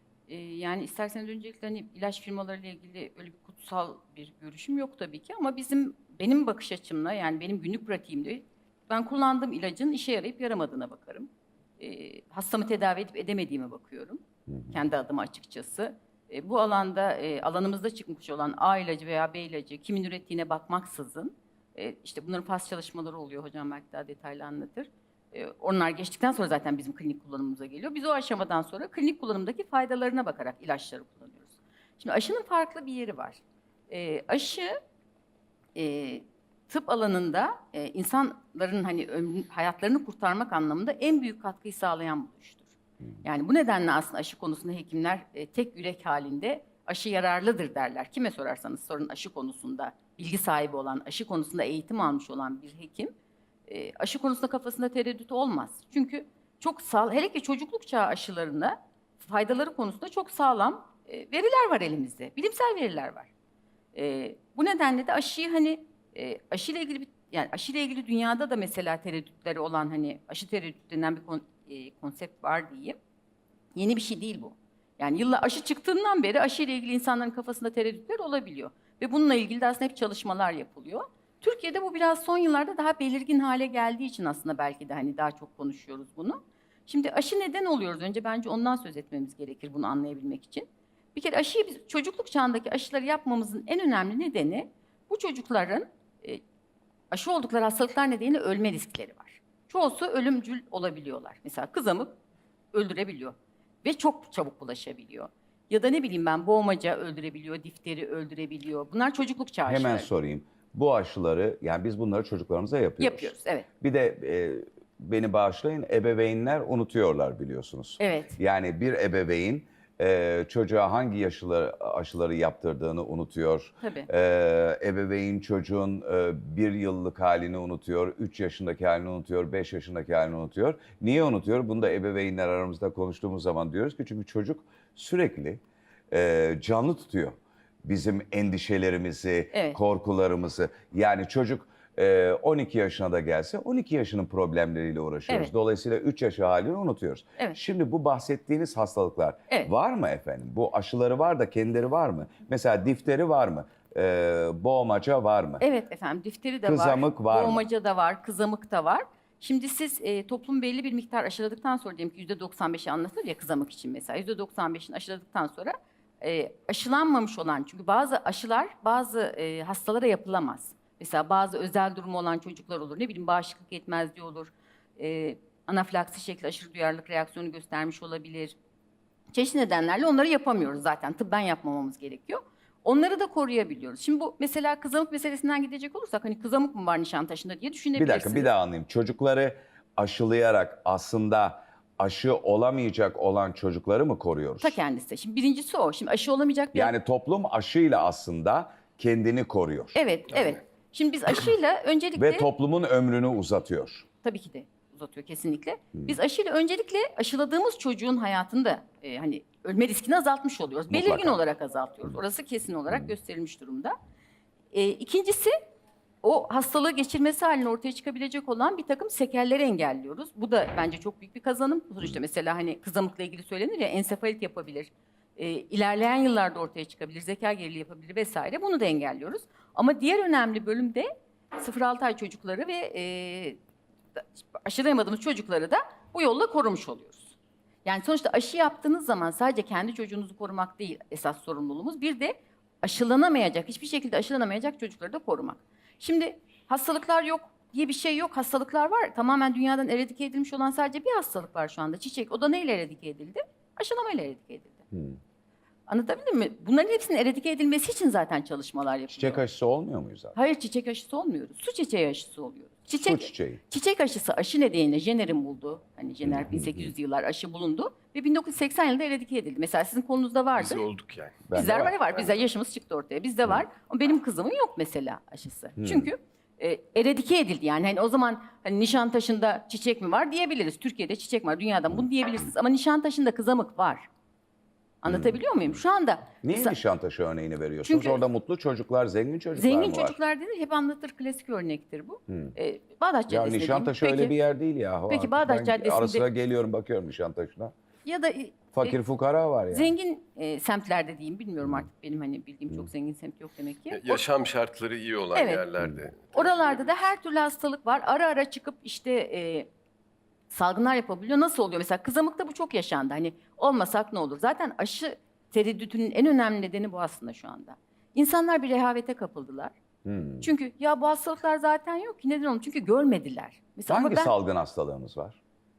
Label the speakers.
Speaker 1: Ee, yani isterseniz öncelikle hani ilaç firmalarıyla ilgili öyle bir kutsal bir görüşüm yok tabii ki ama bizim benim bakış açımla yani benim günlük pratiğimde ben kullandığım ilacın işe yarayıp yaramadığına bakarım. Ee, hastamı tedavi edip edemediğime bakıyorum. Kendi adıma açıkçası. Ee, bu alanda e, alanımızda çıkmış olan A ilacı veya B ilacı kimin ürettiğine bakmaksızın e, işte bunların faz çalışmaları oluyor hocam belki daha detaylı anlatır. E, onlar geçtikten sonra zaten bizim klinik kullanımımıza geliyor. Biz o aşamadan sonra klinik kullanımdaki faydalarına bakarak ilaçları kullanıyoruz. Şimdi aşının farklı bir yeri var. E, aşı e, tıp alanında e, insanların hani ömrün, hayatlarını kurtarmak anlamında en büyük katkıyı sağlayan buluştur. Yani bu nedenle aslında aşı konusunda hekimler e, tek yürek halinde aşı yararlıdır derler. Kime sorarsanız sorun aşı konusunda bilgi sahibi olan, aşı konusunda eğitim almış olan bir hekim e, aşı konusunda kafasında tereddüt olmaz. Çünkü çok sağ, hele ki çocukluk çağı aşılarında faydaları konusunda çok sağlam e, veriler var elimizde. Bilimsel veriler var. E, bu nedenle de aşıyı hani e, aşıyla ilgili bir yani aşıyla ilgili dünyada da mesela tereddütleri olan hani aşı tereddüt denen bir kon- e, konsept var diyeyim. Yeni bir şey değil bu. Yani yılla aşı çıktığından beri aşıyla ilgili insanların kafasında tereddütler olabiliyor. Ve bununla ilgili de aslında hep çalışmalar yapılıyor. Türkiye'de bu biraz son yıllarda daha belirgin hale geldiği için aslında belki de hani daha çok konuşuyoruz bunu. Şimdi aşı neden oluyoruz? Önce bence ondan söz etmemiz gerekir bunu anlayabilmek için. Bir kere aşıyı biz çocukluk çağındaki aşıları yapmamızın en önemli nedeni bu çocukların aşı oldukları hastalıklar nedeniyle ölme riskleri var. Çoğusu ölümcül olabiliyorlar. Mesela kızamık öldürebiliyor ve çok çabuk bulaşabiliyor. Ya da ne bileyim ben boğmaca öldürebiliyor, difteri öldürebiliyor. Bunlar çocukluk çağı
Speaker 2: Hemen sorayım. Bu aşıları yani biz bunları çocuklarımıza yapıyoruz.
Speaker 1: Yapıyoruz, evet.
Speaker 2: Bir de e, beni bağışlayın ebeveynler unutuyorlar biliyorsunuz.
Speaker 1: Evet.
Speaker 2: Yani bir ebeveyn e, çocuğa hangi aşıları, aşıları yaptırdığını unutuyor.
Speaker 1: Tabii.
Speaker 2: E, ebeveyn çocuğun e, bir yıllık halini unutuyor, üç yaşındaki halini unutuyor, beş yaşındaki halini unutuyor. Niye unutuyor? Bunu da ebeveynler aramızda konuştuğumuz zaman diyoruz ki çünkü çocuk sürekli e, canlı tutuyor bizim endişelerimizi,
Speaker 1: Evet.
Speaker 2: korkularımızı. Yani çocuk e, 12 yaşına da gelse 12 yaşının problemleriyle uğraşıyoruz.
Speaker 1: Evet.
Speaker 2: Dolayısıyla 3 yaşı halini unutuyoruz.
Speaker 1: Evet.
Speaker 2: Şimdi bu bahsettiğiniz hastalıklar
Speaker 1: Evet.
Speaker 2: var mı efendim? Bu aşıları var da kendileri var mı? Mesela difteri var mı? E, boğmaca var mı?
Speaker 1: Evet efendim difteri de
Speaker 2: Kızamık var
Speaker 1: var,
Speaker 2: mı?
Speaker 1: boğmaca da var, kızamık da var. Şimdi siz e, toplum belli bir miktar aşıladıktan sonra diyelim ki %95'i anlatılır ya kızamık için mesela %95'ini aşıladıktan sonra e, aşılanmamış olan çünkü bazı aşılar bazı e, hastalara yapılamaz. Mesela bazı özel durumu olan çocuklar olur. Ne bileyim bağışıklık yetmezliği olur. E, anafilaksi şekli aşırı duyarlılık reaksiyonu göstermiş olabilir. Çeşitli nedenlerle onları yapamıyoruz zaten. Tıbben yapmamamız gerekiyor. Onları da koruyabiliyoruz. Şimdi bu mesela kızamık meselesinden gidecek olursak hani kızamık mı var Nişantaşı'nda diye
Speaker 2: Bir
Speaker 1: düşünebilirsiniz.
Speaker 2: dakika bir daha anlayayım. Çocukları aşılayarak aslında aşı olamayacak olan çocukları mı koruyoruz?
Speaker 1: Ta kendisi. Şimdi birincisi o. Şimdi aşı olamayacak bir...
Speaker 2: Yani toplum aşıyla aslında kendini koruyor.
Speaker 1: Evet, evet. Şimdi biz aşıyla öncelikle...
Speaker 2: Ve toplumun ömrünü uzatıyor.
Speaker 1: Tabii ki de uzatıyor kesinlikle. Biz aşıyla öncelikle aşıladığımız çocuğun hayatında e, hani ölme riskini azaltmış oluyoruz. Belirgin
Speaker 2: Mutlaka.
Speaker 1: olarak azaltıyoruz. Orası kesin olarak gösterilmiş durumda. E, ikincisi o hastalığı geçirmesi haline ortaya çıkabilecek olan bir takım sekelleri engelliyoruz. Bu da bence çok büyük bir kazanım. Sonuçta mesela hani kızamıkla ilgili söylenir ya ensefalit yapabilir. E, ilerleyen yıllarda ortaya çıkabilir, zeka geriliği yapabilir vesaire. Bunu da engelliyoruz. Ama diğer önemli bölüm de 0-6 ay çocukları ve e, aşılayamadığımız çocukları da bu yolla korumuş oluyoruz. Yani sonuçta aşı yaptığınız zaman sadece kendi çocuğunuzu korumak değil esas sorumluluğumuz. Bir de aşılanamayacak, hiçbir şekilde aşılanamayacak çocukları da korumak. Şimdi hastalıklar yok, diye bir şey yok. Hastalıklar var. Tamamen dünyadan eradike edilmiş olan sadece bir hastalık var şu anda. Çiçek. O da neyle eradike edildi? Aşılamayla eradike edildi.
Speaker 2: Hmm.
Speaker 1: Anlatabildim mi? Bunların hepsinin eradike edilmesi için zaten çalışmalar yapılıyor.
Speaker 2: Çiçek aşısı olmuyor muyuz zaten?
Speaker 1: Hayır çiçek aşısı olmuyoruz. Su çiçeği aşısı oluyoruz. Çiçek,
Speaker 2: Su çiçeği.
Speaker 1: çiçek aşısı aşı nedeniyle Jenner'in bulduğu, hani Jenner 1800'lü yıllar aşı bulundu ve 1980 yılında eradike edildi. Mesela sizin kolunuzda vardı.
Speaker 3: Biz olduk yani.
Speaker 2: Bende
Speaker 1: Bizler
Speaker 2: var.
Speaker 1: var var. Bizler yaşımız çıktı ortaya. Bizde var. Ama benim kızımın yok mesela aşısı. Çünkü e, eradike edildi yani. Hani o zaman hani Nişantaşı'nda çiçek mi var diyebiliriz. Türkiye'de çiçek var. Dünyadan bunu diyebilirsiniz. Ama Nişantaşı'nda kızamık var. Anlatabiliyor muyum? Şu anda
Speaker 2: Niye Nişantaşı örneğini veriyorsunuz?
Speaker 1: Çünkü-
Speaker 2: Orada mutlu çocuklar, zengin çocuklar
Speaker 1: zengin
Speaker 2: mı var?
Speaker 1: çocuklar dedi hep anlatır klasik örnektir bu. E, Bağdat
Speaker 2: Ya
Speaker 1: diyeyim.
Speaker 2: Nişantaşı öyle
Speaker 1: Peki.
Speaker 2: bir yer değil ya.
Speaker 1: Peki, Bağdat
Speaker 2: ben
Speaker 1: Caddesi'nde-
Speaker 2: Ara sıra geliyorum bakıyorum Nişantaşı'na.
Speaker 1: Ya da e,
Speaker 2: Fakir
Speaker 1: e,
Speaker 2: fukara var yani.
Speaker 1: zengin e, semtlerde diyeyim. Bilmiyorum artık benim hani bildiğim çok zengin semt yok demek ki.
Speaker 3: Ya- Yaşam şartları iyi olan
Speaker 1: Evet.
Speaker 3: yerlerde.
Speaker 1: Oralarda da her türlü hastalık var. Ara ara çıkıp işte e, salgınlar yapabiliyor. Nasıl oluyor? Mesela kızamıkta bu çok yaşandı. Hani olmasak ne olur? Zaten aşı tereddütünün en önemli nedeni bu aslında şu anda. İnsanlar bir rehavete kapıldılar.
Speaker 2: Hmm.
Speaker 1: Çünkü ya bu hastalıklar zaten yok ki neden olur? Çünkü görmediler. Mesela
Speaker 2: Hangi
Speaker 1: ben
Speaker 2: salgın hastalığımız var?